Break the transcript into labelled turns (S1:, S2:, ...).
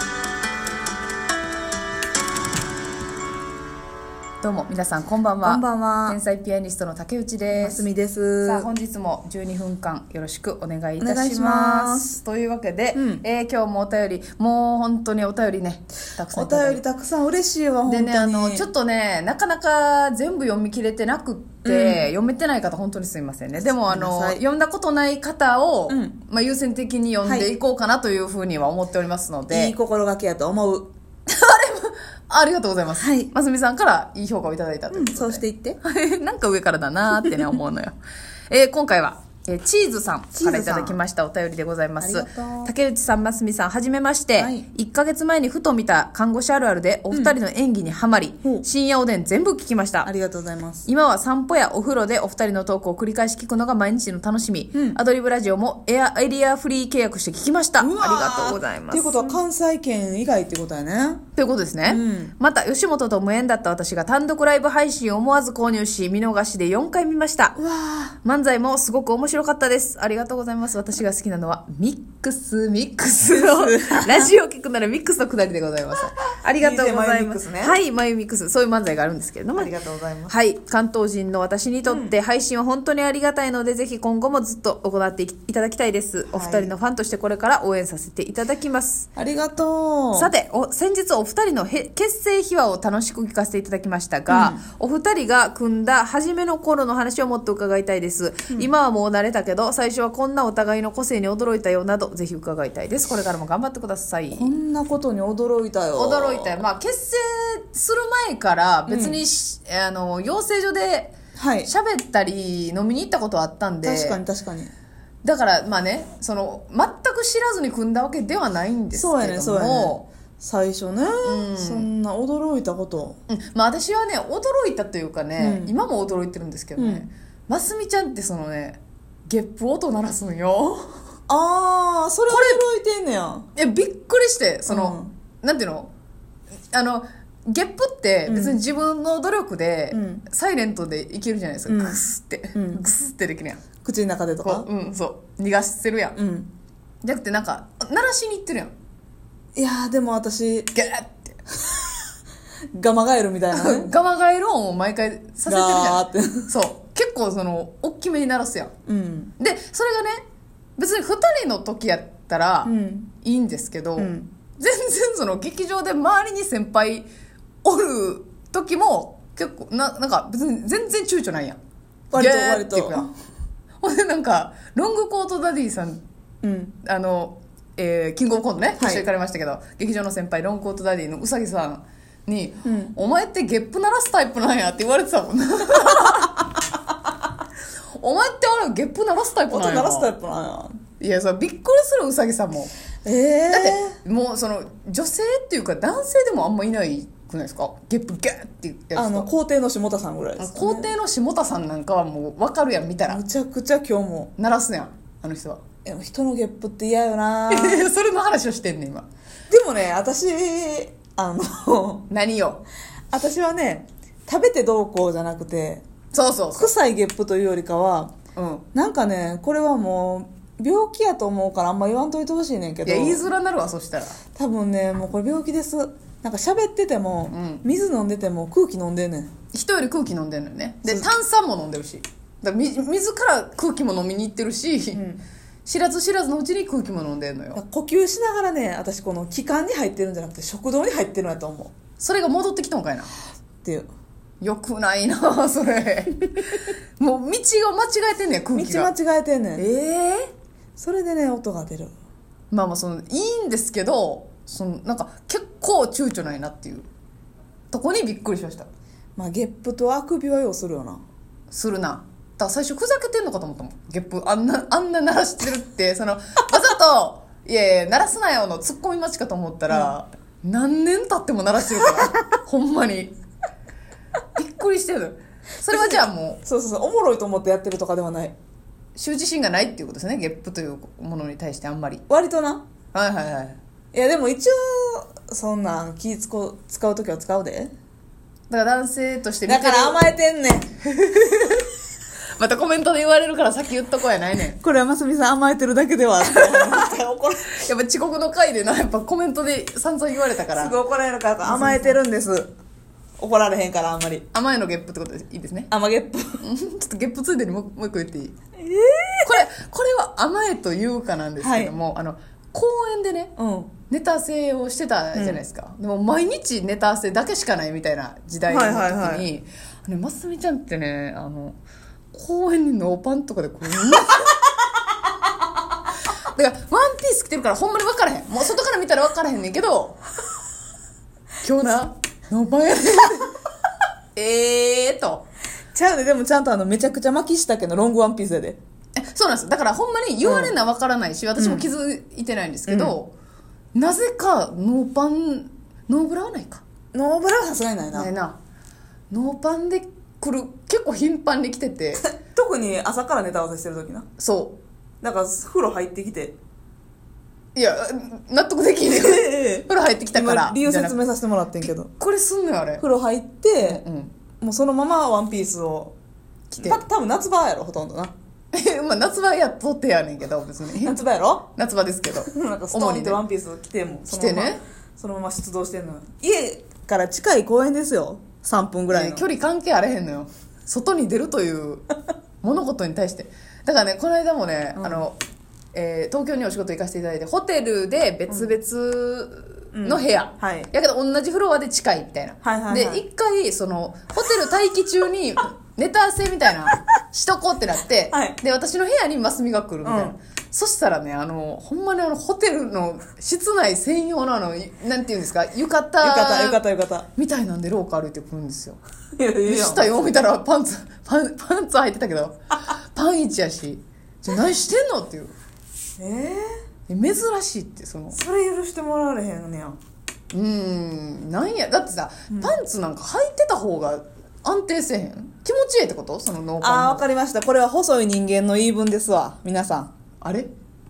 S1: どうも皆さんこんばんは。
S2: こんばんは
S1: 天才ピアニストの竹内で。
S2: ますすみです。
S1: さあ本日も12分間よろしくお願いいた
S2: お願い
S1: し
S2: し
S1: ます
S2: ます
S1: というわけで、
S2: うん
S1: えー今日もお便りもう本当にお便りねたくさん
S2: お
S1: いただい
S2: 便
S1: て
S2: りたくさん嬉しいわ、本当
S1: で
S2: に。
S1: ねあのちょっとねなかなか全部読み切れてなくって、読めてない方本当にすみませんねでもあ
S2: ごめん
S1: の
S2: なさい
S1: 読んだことない方を、
S2: うん
S1: まあ、優先的に読んでいこうかなというふうには思っておりますので、
S2: いい心がけやと思う。
S1: ありがとうございます、
S2: はい
S1: ますみさんからいい評価をいただいたということで、
S2: そうしていって。
S1: なんか上からだなーってね思うのよ、 えー今回は、えーチーズさん
S2: チ
S1: か
S2: ーズさん
S1: らいただきましたお便りでございま
S2: あ
S1: す
S2: りがとう
S1: 竹内さんますみさんはじめまして、
S2: はい
S1: 1ヶ月前にふと見た看護師あるあるでお二人の演技にはまり、
S2: ほう
S1: 深夜おでん全部聞きました
S2: ありがとうございます。
S1: 今は散歩やお風呂でお二人のトークを繰り返し聞くのが毎日の楽しみ、
S2: うん
S1: アドリブラジオもエアエリアフリー契約して聞きましたあり
S2: うわー
S1: がとうございます
S2: っていうことは関西圏以外ってことやね。
S1: ということですね、
S2: うん
S1: また吉本と無縁だった私が単独ライブ配信を思わず購入し見逃しで4回見ました
S2: うわ
S1: 漫才もすごく面白かったですありがとうございます私が好きなのはミックスミック スのラジオ聞くならミックスのくだりでございますありがとうございます
S2: いいね
S1: は
S2: マ
S1: いマイミックスそういう漫才があるんですけれども
S2: ありがとうございます。
S1: はい関東人の私にとって配信は本当にありがたいので、ぜひ今後もずっと行っていきいただきたいですお二人のファンとしてこれから応援させていただきます
S2: ありがとう。
S1: さてお先日お二人のへ結成秘話を楽しく聞かせていただきましたが、お二人が組んだ初めの頃の話をもっと伺いたいです、今はもう慣れたけど最初はこんなお互いの個性に驚いたよなどぜひ伺いたいですこれからも頑張ってください
S2: こんなことに驚いたよ。
S1: 驚いたよ、。まあ、結成する前から別にし、あの養成所で
S2: はい。
S1: 喋ったり飲みに行ったことはあったんで
S2: 確かに確かに。
S1: だからまあねその全く知らずに組んだわけではないんですけ
S2: そうや
S1: れ
S2: ね、
S1: ど
S2: そうやね
S1: も。
S2: 最初ね、そんな驚いたこと。
S1: うんまあ、私はね驚いたというかね、
S2: うん
S1: 今も驚いてるんですけどね、
S2: うん
S1: ますみちゃんってそのねゲップ音鳴らすんよ
S2: あー、それ驚いてんねや。
S1: いやびっくりしてその、なんていうのあのゲップって別に自分の努力で、
S2: うん
S1: サイレントでいけるじゃないですか、
S2: うん
S1: グスって、
S2: うん
S1: グスってできるやん
S2: 口の中でと
S1: こ
S2: か
S1: う。うんそう逃がしてるやん、
S2: うん。
S1: じゃなくてなんか鳴らしにいってるやん
S2: いやー、でも私、
S1: ゲーって
S2: ガマガエルみたいなね。
S1: ガマガエル音を毎回させてるじゃん
S2: ガーって
S1: そう結構その大きめに鳴らすやん
S2: うん。
S1: でそれがね別に2人の時やったら
S2: うん。
S1: いいんですけど、
S2: うん
S1: 全然その劇場で周りに先輩おる時も結構ななんか別に全然躊躇ないやん
S2: 割と
S1: ギャー
S2: 割
S1: っていくや
S2: と
S1: ん。ほんでなんかロングコートダディさん
S2: うん。
S1: あの、えーキングオブコントね決
S2: はい
S1: 勝行かれましたけど、劇場の先輩ロングコートダディのうさぎさんに、
S2: うん
S1: お前ってゲップ鳴らすタイプなんや」って言われてたも んなお前ってあれゲップ鳴らすタイプ
S2: 音
S1: なんや
S2: 鳴らすタイプなん
S1: いやそれびっくりするうさぎさんも
S2: や。え
S1: だってもうその女性っていうか男性でもあんまいないくないですかゲップギャーってやつ
S2: あの、
S1: と
S2: 皇帝の下田さんぐらいです、ね。
S1: 皇帝の下田さんなんかはもう分かるやん見たら
S2: むちゃくちゃ今日も。
S1: 鳴らすやんあの人は
S2: え人のゲップって嫌よな で
S1: それの話をしてんねん今
S2: もね、私、あの、
S1: 何よ
S2: 私はね、食べてどうこうじゃなくて、
S1: そうそうそ
S2: 臭いゲップというよりかは、
S1: ううん
S2: なんかね、これはもう、病気やと思うからあんま言わんといてほしいねんけ
S1: い
S2: ど。
S1: や言いづらなるわそしたら
S2: 多分ねもうこれ病気ですなんか喋ってても、
S1: うん
S2: 水飲んでても空気飲んでんねん
S1: 人より空気飲んでんのよねで
S2: そう
S1: 炭酸も飲んでるしだからみ水から空気も飲みに行ってるし、
S2: ん
S1: 知らず知らずのうちに空気も飲んでんのよ
S2: だから呼吸しながらね私この気管に入ってるんじゃなくて食道に入ってるんやと思う
S1: それが戻ってきたんかいな
S2: っていう
S1: よくないな そ れもう道を間違えてんねん
S2: 道
S1: 空気が
S2: 間違えてんねん
S1: ええ
S2: それでね音が出る
S1: まあまあそのいいんですけどそのなんか結構躊躇ないなっていうとこにびっくりしました
S2: まあゲップとあくびはようするよな
S1: するなだから最初ふざけてんのかと思ったもんゲップあんなあんな鳴らしてるってそのわざと 「いやいや鳴らすなよ」のツッコミ待ちかと思ったら、何年経っても鳴らしてるから ほんまにびっくりしてるそれはじゃあもう
S2: そうそうそうおもろいと思ってやってるとかではない
S1: 羞恥心がないっていうことですねゲップというものに対してあんまり
S2: 割とな
S1: はいはいはい
S2: いやでも一応そんなん気使う使う時は使うで
S1: だから男性として見
S2: だ
S1: てる
S2: から甘えてんねん
S1: またコメントで言われるから先言っとこうやないねん
S2: これはますみさん甘えてるだけ ではって怒ら
S1: やっぱ遅刻の回でなやっぱコメントで散々言われたか
S2: す
S1: ら
S2: ぐ怒られるから甘えてるんです怒られへんからあんまり
S1: 甘いのゲップってことでいいですね
S2: 甘ゲップ
S1: うん ちょっとゲップついでにもうもう一個言っていいこれこれは甘えというかなんですけども、あの公園でね
S2: うん
S1: ネタ合わせをしてたじゃないですか、でも毎日ネタ合わせだけしかないみたいな時代の時に、
S2: はいはいはい
S1: あのねますみちゃんってねあの公園にノーパンとかでこうだ からワンピース着てるからほんまに分からへんもう外から見たら分からへんねんけど 今日なノーパンやねん ええと
S2: ちゃうででもちゃんとあのめちゃくちゃ巻きしたけどロングワンピースやで
S1: えそうなんですだからほんまに言われな分からないし、私も気づいてないんですけど、なぜかノーパンノーブラはないか
S2: ノーブラはさすがにないな、
S1: ねえなノーパンで来る結構頻繁に来て て
S2: 特に朝からネタ合わせしてる時な
S1: そ
S2: なんか風呂入ってき て
S1: ういや納得できんねん 風
S2: え
S1: 呂入ってきたから
S2: 今理由
S1: じゃな
S2: 説
S1: く
S2: 明させてもらってんけど
S1: これすんのよあれ
S2: 風呂入って
S1: う、ん
S2: もうそのままワンピースを
S1: 着て
S2: た多分夏場やろほとんどな
S1: まあ夏場やっとってやねんけど別 に
S2: 夏場やろ
S1: 夏場ですけど
S2: なんかスト
S1: 主
S2: ーン
S1: に
S2: って
S1: ね
S2: ワンピース着てもうそ
S1: 着
S2: のま
S1: て
S2: ま
S1: ね
S2: そのまま出動してんのよ家から近い公園ですよ3分ぐらい
S1: ね
S2: の、
S1: 距離関係あれへんのよ外に出るという 物事に対してだからねこの間もね、
S2: うん
S1: あのえー東京にお仕事行かせていただいてホテルで別々の部屋、
S2: うんはい
S1: やけど同じフロアで近いみたいな、
S2: はいはいはい
S1: で一回そのホテル待機中 にネタ合わせみたいなしとこうってなって、
S2: はい
S1: で私の部屋にマスミが来るみたいな、
S2: うん
S1: そしたらねあのほんまにあのホテルの室内専用のあのいなんていうんですか浴衣
S2: 浴衣浴衣浴衣
S1: みたいなんで廊下歩いてくるんですよ
S2: いやいやいや
S1: 下よう見たらパンツパンパンツ履いてたけ どパンイチやしじゃあ何してんのっていう
S2: えー、
S1: 珍しいってその
S2: それ許してもらわれへんねや
S1: うーんなんやだってさ、パンツなんか履いてた方が安定せえへん気持ちいいってことそのノーパン
S2: あ
S1: の
S2: あーわかりましたこれは細い人間の言い分ですわ皆さん
S1: あれ